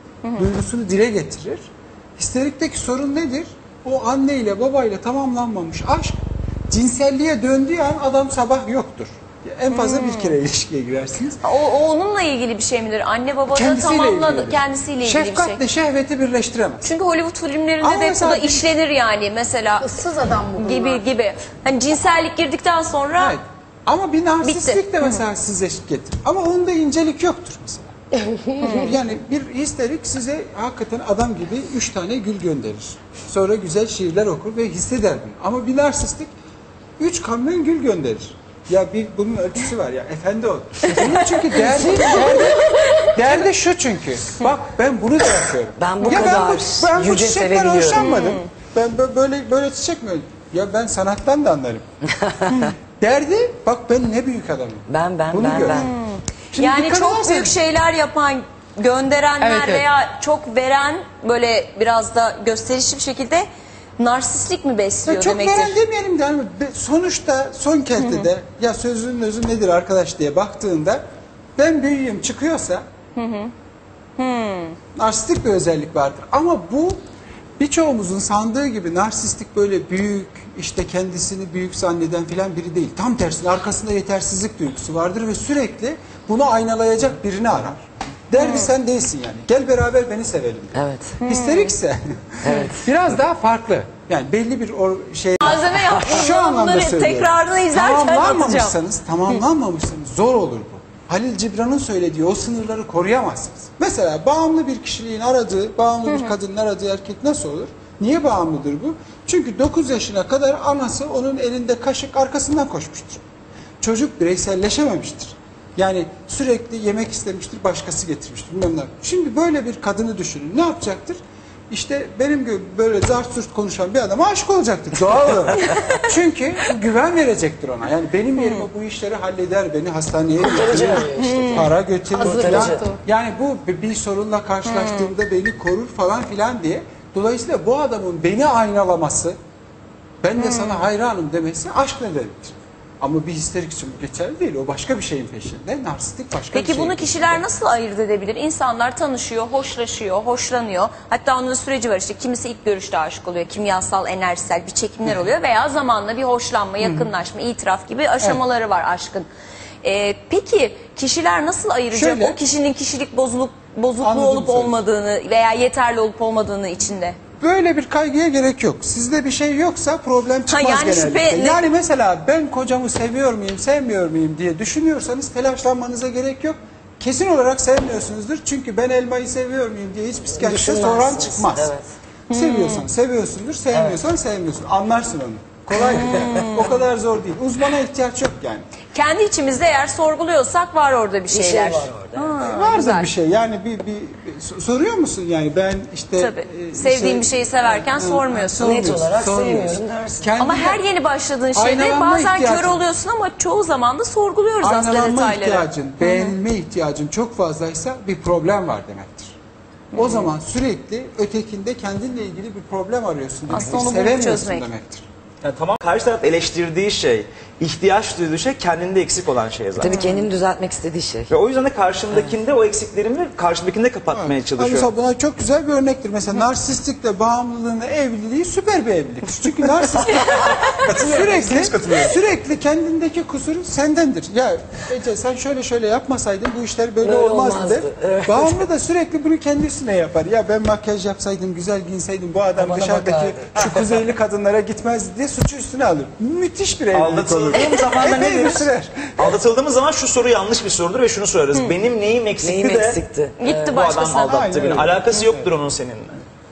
Duygusunu dile getirir. Histerikteki sorun nedir? O anneyle babayla tamamlanmamış aşk cinselliğe döndüğü an adam sabah yoktur. En fazla bir kere ilişkiye girersiniz. O, o onunla ilgili bir şey midir? Anne baba da Kendisiyle tamamladı. ilgili. Kendisiyle ilgili bir şey. Şefkatle şehveti birleştiremez. Çünkü Hollywood filmlerinde Ama de bu da işlenir yani mesela Issız adam bu bunlar. gibi gibi. Hani cinsellik girdikten sonra Evet. Ama bir narsistlik Bitti. de mesela size getirir. Ama onda incelik yoktur mesela. Yani bir histerik size hakikaten adam gibi üç tane gül gönderir. Sonra güzel şiirler okur ve hisseder bunu. Ama bir narsistlik üç kamyon gül gönderir. Ya bir bunun ölçüsü var ya efendi ol. Bunun çünkü derdi, derdi, derdi şu çünkü. Bak ben bunu da yapıyorum. Ben bu ya kadar ben bu, ben bu çiçekten hoşlanmadım. Ben bö- böyle böyle çiçek mi? Ya ben sanattan da anlarım. Derdi bak ben ne büyük adamım. Ben, ben, Bunu ben, gör. ben. Şimdi yani dikkat çok ederseniz- büyük şeyler yapan gönderenler Evet, evet. veya çok veren böyle biraz da gösterişli bir şekilde narsistlik mi besliyor Ya çok demektir? veren demeyelim de hani be- sonuçta son kertede ya sözünün özü nedir arkadaş diye baktığında ben büyüğüm çıkıyorsa narsistik bir özellik vardır. Ama bu birçoğumuzun sandığı gibi narsistik böyle büyük işte kendisini büyük zanneden filan biri değil. Tam tersine arkasında yetersizlik duygusu vardır ve sürekli bunu aynalayacak birini arar. Der ki sen değilsin yani. Gel beraber beni sevelim. der. Evet. Histerikse biraz daha farklı. Yani belli bir or şey Malzeme yapmış. şu anlamda Bunları söylüyorum. tekrarını izlerken atacağım. Tamamlanmamışsanız, tamamlanmamışsanız zor olur bu. Halil Cibran'ın söylediği o sınırları koruyamazsınız. Mesela bağımlı bir kişiliğin aradığı, bağımlı bir kadının aradığı erkek nasıl olur? Niye bağımlıdır bu? Çünkü 9 yaşına kadar anası onun elinde kaşık arkasından koşmuştur. Çocuk bireyselleşememiştir. Yani sürekli yemek istemiştir, başkası getirmiştir. Bilmem ne. Şimdi böyle bir kadını düşünün. Ne yapacaktır? işte benim gibi böyle zart zurt konuşan bir adama aşık olacaktır doğal olarak. Çünkü güven verecektir ona. Yani benim yerime bu işleri halleder, beni hastaneye götürür, para götürür Hazır falan. oldu. Yani bu bir- bir sorunla karşılaştığımda beni korur falan filan diye. Dolayısıyla bu adamın beni aynalaması, ben de sana hayranım demesi aşk nedenidir. Ama bir histerik için bu geçerli değil. O başka bir şeyin peşinde. Narsistik başka bir Peki şeyin bunu peşinde. kişiler nasıl ayırt edebilir? İnsanlar tanışıyor, hoşlaşıyor, hoşlanıyor. Hatta onun süreci var işte kimisi ilk görüşte aşık oluyor. Kimyasal, enerjisel bir çekimler oluyor veya zamanla bir hoşlanma, yakınlaşma, itiraf gibi aşamaları var aşkın. Ee, peki kişiler nasıl ayıracak Şöyle- o kişinin kişilik bozuluk bozukluğu olup sözü. olmadığını veya yeterli olup olmadığını içinde? Böyle bir kaygıya gerek yok. Sizde bir şey yoksa problem çıkmaz yani genellikle. şüphe- Yani mesela ben kocamı seviyor muyum, sevmiyor muyum diye düşünüyorsanız telaşlanmanıza gerek yok. Kesin olarak sevmiyorsunuzdur. Çünkü ben elmayı seviyor muyum diye hiç psikiyatriste soran çıkmaz. evet. Seviyorsan seviyorsundur, sevmiyorsan sevmiyorsun. Anlarsın onu. Kolay. o kadar zor değil. Uzmana ihtiyaç yok yani. Kendi içimizde eğer sorguluyorsak var orada bir Bir şey şeyler. var orada. Ha, Vardır güzel. bir şey. Yani bir, bir, bir- so- soruyor musun yani ben işte Tabii. e, Sevdiğin bir şeyi severken Ha, sormuyorsun. Net olarak sormuyorsun. sevmiyorum dersin. Kendine- Ama her yeni başladığın şeyde bazen kör ihtiyacın- oluyorsun ama çoğu zaman da sorguluyoruz aslında Aynalanma detayları. ihtiyacın, beğenilme ihtiyacın çok fazlaysa bir problem var demektir. O zaman sürekli ötekinde kendinle ilgili bir problem arıyorsun demektir. Aslında onu bulup Sevemiyorsun çözmek. demektir. Yani tamam karşı taraf eleştirdiği şey, ihtiyaç duyduğu şey kendinde eksik olan şey zaten. Tabii kendini düzeltmek istediği şey. Ve o yüzden de karşımdakinde o eksiklerimi karşımdakinde kapatmaya Evet. çalışıyorum. Mesela buna çok güzel bir örnektir. Mesela narsistikle bağımlılığın evliliği süper bir evliliktir. Çünkü narsistik sürekli, sürekli kendindeki kusuru sendendir. Ya Ece sen şöyle şöyle yapmasaydın bu işler böyle, Böyle olmazdı. olmazdı. Evet. Bağımlı da sürekli bunu kendisine yapar. Ya ben makyaj yapsaydım, güzel giyinseydim bu adam Bana dışarıdaki bakardı. şu kuzeyli kadınlara gitmezdi diye suçu üstüne alır. Müthiş bir evlilik olur. Aldatıldığım zaman da ne deriz? Aldatıldığımız zaman şu soru yanlış bir sorudur ve şunu sorarız. Benim neyim eksikti Neyim de eksikti? Gitti bu adam başkasına. aldattı Aynen beni. öyle. Alakası yoktur onun seninle.